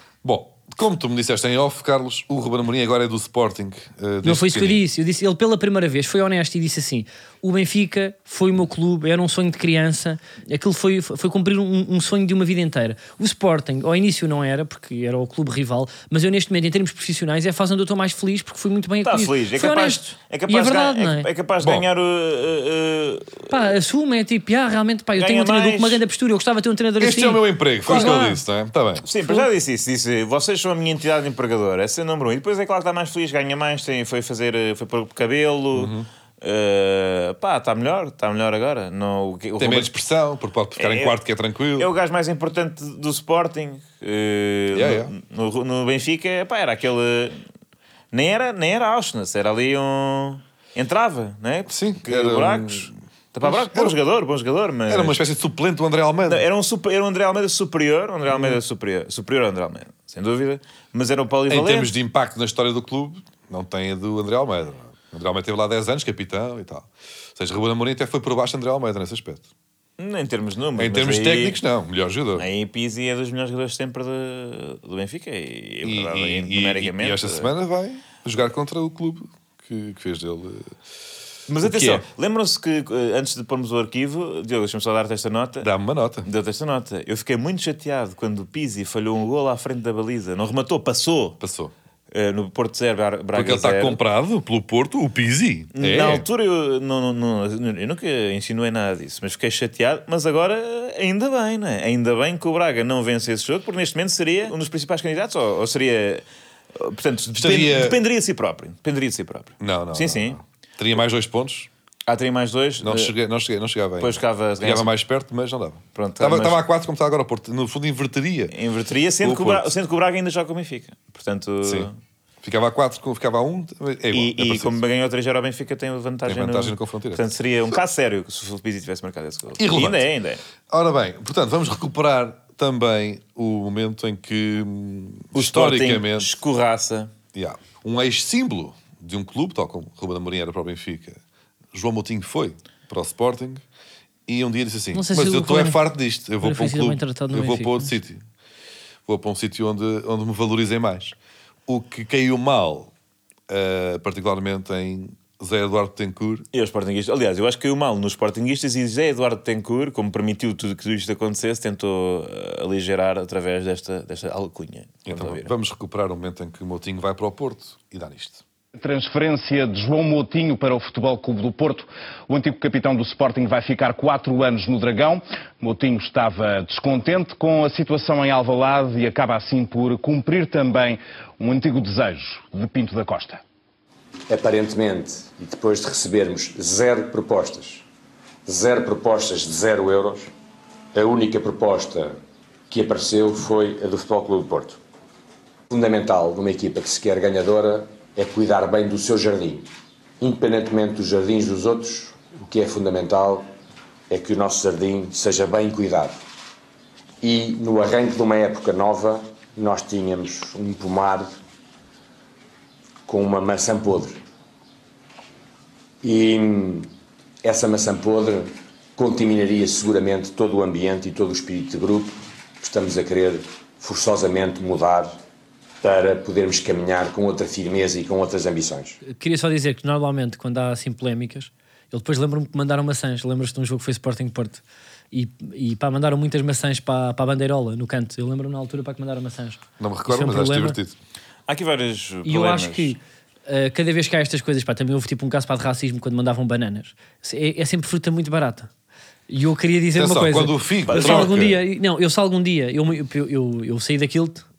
Bom, como tu me disseste em off, Carlos, o Ruben Amorim agora é do Sporting. eh, desde Não foi isso que eu pequenino. disse. Eu disse, ele pela primeira vez foi honesto e disse assim: o Benfica foi o meu clube, era um sonho de criança, aquilo foi, foi cumprir um, um sonho de uma vida inteira. O Sporting, ao início não era, porque era o clube rival, mas eu neste momento, em termos profissionais, é a fase onde eu estou mais feliz porque fui muito bem Está acolhido. feliz. É foi capaz, honesto. é e é capaz, de verdade, ganhar- não é, é? é capaz de Bom. ganhar o. uh, uh, Pá, assume, é tipo, ah, realmente, pá, eu Ganha tenho um treinador mais. com uma grande postura, eu gostava de ter um treinador Este assim. é o meu emprego, foi isso que Claro. ele disse, não é? Está bem. Sim, mas já disse isso. Disse, vocês são a minha entidade empregadora. Esse é o número um. E depois é claro que está mais feliz, ganha mais, tem, foi fazer, eh, foi pôr o cabelo. Eh, pá, está melhor, está melhor agora. Não, o, que- o Tem Ruben- menos pressão, porque pode ficar É, em quarto que é tranquilo. é o gajo mais importante do Sporting. eh, Yeah, no, no- no Benfica, pá, era aquele. Nem era, nem era Auschwitz, era ali um. Entrava, né? Sim, Que era um- buracos. Tapar buracos, bom jogador, bom jogador, mas. Era uma espécie de suplente do André Almeida. Não, era um, super, era um André Almeida superior, um Hum. André Almeida superior, superior ao André Almeida, sem dúvida, mas era o em polivalente. termos de impacto na história do clube, não tem a do André Almeida. não é? O André Almeida esteve lá 10 anos, capitão e tal. Ou seja, Ruben Amorim até foi por baixo de André Almeida nesse aspecto. Não, Em termos de números. Em mas termos aí- técnicos, não. Melhor jogador. Aí Pizzi é dos melhores jogadores sempre do, do Benfica, e, é E, verdade, e- e e- numericamente. eh, e esta semana vai jogar contra o clube que, que fez dele. Mas O que atenção, é? lembram-se que eh, antes de pormos o arquivo, Diogo, deixa-me só dar-te esta nota. Dá-me eh, uma nota. Deu-te esta nota. Eu fiquei muito chateado quando o Pizzi falhou um gol à frente da baliza. Não rematou, passou. Passou. Eh, no Porto Zero, Braga Porque ele está zero. comprado pelo Porto, o Pizzi. É. Na altura eu, não, não- não- eu nunca insinuei nada disso, mas fiquei chateado. Mas agora ainda bem, não é? Ainda bem que o Braga não vence esse jogo, porque neste momento seria um dos principais candidatos, ou, ou seria. ou, Portanto, depend- Estaria- dependeria de si próprio. Dependeria de si próprio. Não, não. Sim, não, sim. não. Teria mais dois pontos. Há teria mais dois. Não, eh, cheguei, não, cheguei, não chegava ainda. Depois ficava- Chegava mais perto, mas não dava. Pronto, estava, mas- estava a 4 como está agora o Porto. No fundo, inverteria. Inverteria, sendo O que, o Braga, Porto. sendo que o Braga ainda joga com o Benfica. Portanto, Sim. é Ficava a 4, ficava a 1. Um, é igual. e, é e parecido. como ganhou 3 0 ao Benfica, tem vantagem, Tem vantagem no, no confronto direto. Portanto, seria um caso sério se o Felipe tivesse marcado esse gol. E Irrelevante. Ainda é, ainda é. Ora bem, portanto, vamos recuperar também o momento em que, hum, O Sporting historicamente, escorraça. yeah, um ex-símbolo de um clube, tal como Ruben Amorim era para o Benfica, João Moutinho foi para o Sporting e um dia disse assim, Não mas sei se eu o estou é Ruben- farto disto, eu vou Ruben para um foi bem clube, tratado no eu vou para Benfica, outro mas- sítio. Vou para um sítio onde, onde me valorizem mais. O que caiu mal, ah, particularmente em Zé Eduardo Tencourt, E aos Sportingistas. Aliás, eu acho que caiu mal nos Sportinguistas e José Eduardo Tencourt, como permitiu tudo que tudo isto acontecesse, tentou eh, aligerar através desta, desta alcunha. Vamos Então, ouvir. vamos recuperar o momento em que o Moutinho vai para o Porto e dá nisto. Transferência de João Moutinho para o Futebol Clube do Porto. O antigo capitão do Sporting vai ficar quatro anos no Dragão. Moutinho estava descontente com a situação em Alvalade e acaba assim por cumprir também um antigo desejo de Pinto da Costa. aparentemente, e depois de recebermos zero propostas, zero propostas de zero euros, a única proposta que apareceu foi a do Futebol Clube do Porto. Fundamental numa equipa que se quer ganhadora é cuidar bem do seu jardim. Independentemente dos jardins dos outros, o que é fundamental é que o nosso jardim seja bem cuidado. E no arranque de uma época nova, nós tínhamos um pomar com uma maçã podre. E hum, essa maçã podre contaminaria seguramente todo o ambiente e todo o espírito de grupo que estamos a querer forçosamente mudar para podermos caminhar com outra firmeza e com outras ambições. Queria só dizer que normalmente quando há assim polémicas, eu depois lembro-me que mandaram maçãs. Lembras-te de um jogo que foi Sporting Porto? E, e pá, mandaram muitas maçãs para, para a bandeirola no canto. Eu lembro-me na altura para que mandaram maçãs. Não me Isso é recordo, um mas acho problema. divertido. Há aqui vários problemas. E eu acho que uh, cada vez que há estas coisas, pá, também houve tipo um caso pá, de racismo quando mandavam bananas. É, é sempre fruta muito barata. E eu queria dizer Atenção, uma coisa. quando o Figo eu se troca- algum dia, não, eu se algum dia, eu, eu, eu, eu saí daquilo,